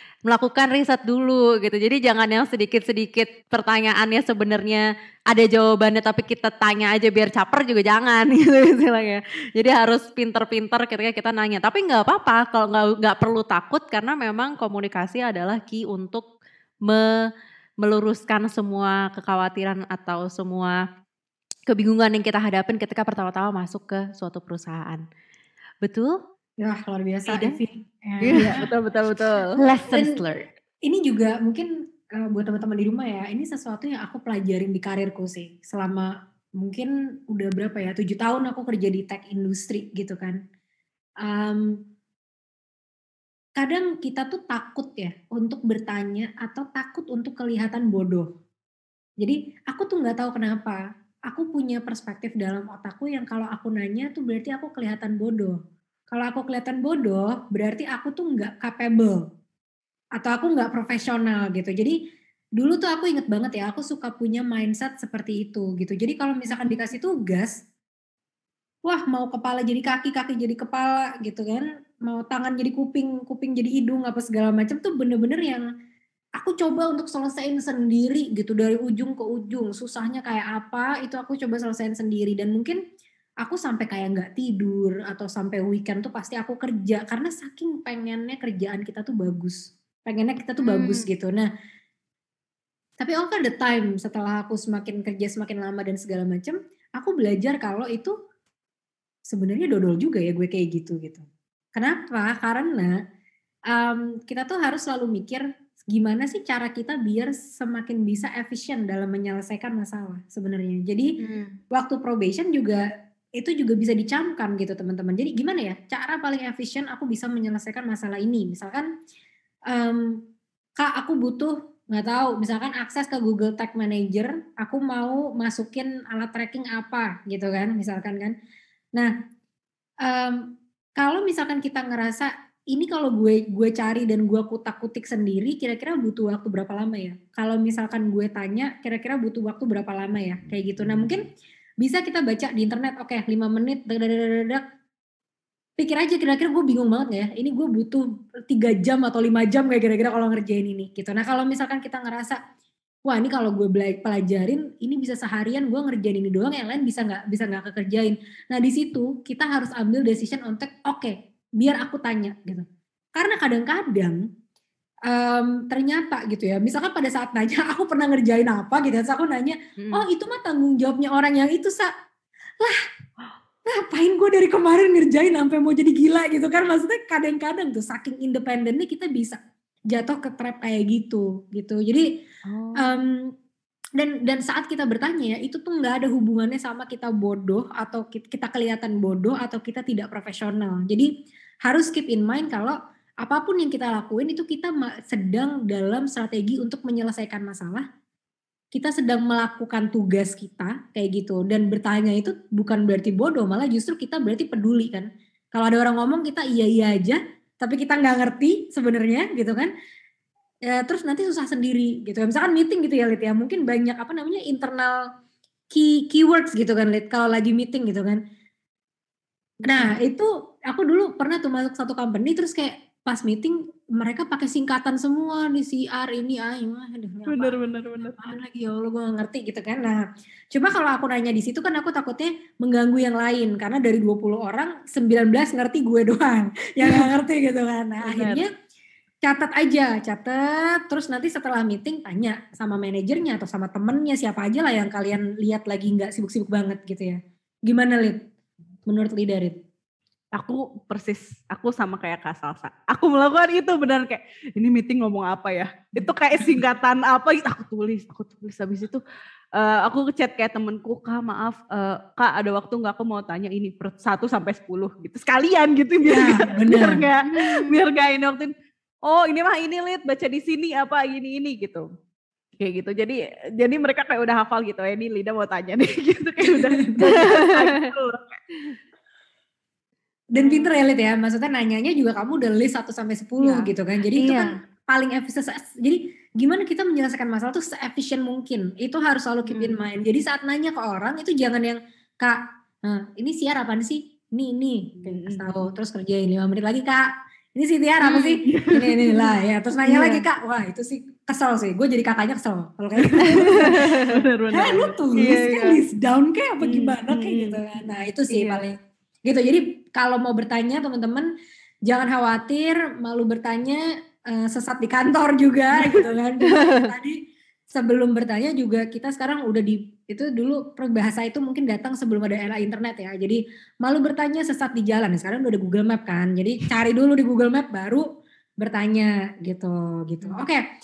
melakukan riset dulu gitu. Jadi jangan yang sedikit-sedikit pertanyaannya sebenarnya ada jawabannya tapi kita tanya aja biar caper juga jangan gitu istilahnya. Jadi harus pinter-pinter ketika kita nanya. Tapi nggak apa-apa kalau nggak nggak perlu takut karena memang komunikasi adalah key untuk me, meluruskan semua kekhawatiran atau semua kebingungan yang kita hadapin ketika pertama-tama masuk ke suatu perusahaan. Betul? Ya luar biasa Iya, iya betul betul betul. Lessons learned. Ini juga mungkin uh, buat teman-teman di rumah ya, ini sesuatu yang aku pelajarin di karirku sih. Selama mungkin udah berapa ya, tujuh tahun aku kerja di tech industry gitu kan. Um, kadang kita tuh takut ya untuk bertanya atau takut untuk kelihatan bodoh. Jadi aku tuh nggak tahu kenapa. Aku punya perspektif dalam otakku yang kalau aku nanya tuh berarti aku kelihatan bodoh kalau aku kelihatan bodoh, berarti aku tuh nggak capable atau aku nggak profesional gitu. Jadi dulu tuh aku inget banget ya, aku suka punya mindset seperti itu gitu. Jadi kalau misalkan dikasih tugas, wah mau kepala jadi kaki, kaki jadi kepala gitu kan, mau tangan jadi kuping, kuping jadi hidung apa segala macam tuh bener-bener yang aku coba untuk selesaiin sendiri gitu dari ujung ke ujung. Susahnya kayak apa itu aku coba selesaiin sendiri. Dan mungkin aku sampai kayak nggak tidur atau sampai weekend tuh pasti aku kerja. Karena saking pengennya kerjaan kita tuh bagus. Pengennya kita tuh hmm. bagus gitu. Nah tapi over the time setelah aku semakin kerja semakin lama dan segala macam aku belajar kalau itu sebenarnya dodol juga ya gue kayak gitu gitu. Kenapa? Karena um, kita tuh harus selalu mikir gimana sih cara kita biar semakin bisa efisien dalam menyelesaikan masalah sebenarnya jadi hmm. waktu probation juga itu juga bisa dicamkan gitu teman-teman. Jadi gimana ya cara paling efisien aku bisa menyelesaikan masalah ini? Misalkan um, kak aku butuh nggak tahu misalkan akses ke Google Tag Manager aku mau masukin alat tracking apa gitu kan misalkan kan nah um, kalau misalkan kita ngerasa ini kalau gue gue cari dan gue kutak kutik sendiri kira-kira butuh waktu berapa lama ya? Kalau misalkan gue tanya kira-kira butuh waktu berapa lama ya? Kayak gitu. Nah mungkin bisa kita baca di internet. Oke okay, 5 menit dadak pikir aja kira-kira gue bingung banget ya? Ini gue butuh tiga jam atau lima jam kayak kira-kira kalau ngerjain ini gitu. Nah kalau misalkan kita ngerasa wah ini kalau gue pelajarin ini bisa seharian gue ngerjain ini doang yang lain bisa nggak bisa nggak kekerjain. Nah di situ kita harus ambil decision untuk oke okay, biar aku tanya gitu. Karena kadang-kadang um, ternyata gitu ya misalkan pada saat nanya aku pernah ngerjain apa gitu terus aku nanya hmm. oh itu mah tanggung jawabnya orang yang itu sa. Lah ngapain gue dari kemarin ngerjain sampai mau jadi gila gitu kan? Maksudnya kadang-kadang tuh saking independennya kita bisa jatuh ke trap kayak gitu gitu. Jadi oh. um, dan dan saat kita bertanya ya itu tuh nggak ada hubungannya sama kita bodoh atau kita kelihatan bodoh atau kita tidak profesional. Jadi harus keep in mind kalau apa pun yang kita lakuin itu kita sedang dalam strategi untuk menyelesaikan masalah. Kita sedang melakukan tugas kita kayak gitu. Dan bertanya itu bukan berarti bodoh malah justru kita berarti peduli kan. Kalau ada orang ngomong kita iya iya aja tapi kita nggak ngerti sebenarnya gitu kan. Ya, terus nanti susah sendiri gitu. Misalkan meeting gitu ya Lid ya. Mungkin banyak apa namanya internal key keywords gitu kan Lid kalau lagi meeting gitu kan nah itu aku dulu pernah tuh masuk satu company terus kayak pas meeting mereka pakai singkatan semua di CR ini ah aduh bener bener bener. lagi ya Allah gue gak ngerti gitu kan. Nah coba kalau aku nanya di situ kan aku takutnya mengganggu yang lain karena dari 20 orang 19 ngerti gue doang yang gak ngerti gitu kan. Nah bener. akhirnya catat aja catat terus nanti setelah meeting tanya sama manajernya atau sama temennya siapa aja lah yang kalian lihat lagi nggak sibuk-sibuk banget gitu ya. Gimana Lid menurut Lidarit aku persis aku sama kayak Kak Salsa. Aku melakukan itu benar kayak ini meeting ngomong apa ya? Itu kayak singkatan apa aku tulis, aku tulis habis itu uh, aku ngechat kayak temenku, "Kak, maaf, uh, Kak ada waktu nggak aku mau tanya ini per 1 sampai 10 gitu. Sekalian gitu biar ya, gak, biar nggak biar nggak ini waktu Oh, ini mah ini lihat baca di sini apa ini ini gitu kayak gitu jadi jadi mereka kayak udah hafal gitu ya ini Lida mau tanya nih gitu kayak udah dan hmm. pinter ya Lid ya, maksudnya nanyanya juga kamu udah list 1 sampai 10 ya. gitu kan. Jadi iya. itu kan paling efisien. Jadi gimana kita menyelesaikan masalah tuh seefisien mungkin. Itu harus selalu keep in hmm. mind. Jadi saat nanya ke orang itu jangan yang Kak, nah, ini siar apa sih? Nih, nih, hmm. tahu terus kerjain 5 menit lagi Kak. Ini sih tiar apa sih? Hmm. Ini, ini lah ya. Terus nanya yeah. lagi Kak, wah itu sih kesel sih. Gue jadi kakaknya kesel kalau kayak gitu. Hei, lu tulis yeah, kan yeah. list down kayak apa gimana kayak gitu kan. Nah itu sih yeah. paling gitu jadi kalau mau bertanya teman-teman jangan khawatir malu bertanya uh, sesat di kantor juga gitu kan tadi sebelum bertanya juga kita sekarang udah di itu dulu berbahasa itu mungkin datang sebelum ada era internet ya. Jadi malu bertanya sesat di jalan. Sekarang udah ada Google Map kan. Jadi cari dulu di Google Map baru bertanya gitu gitu. Oke. Okay.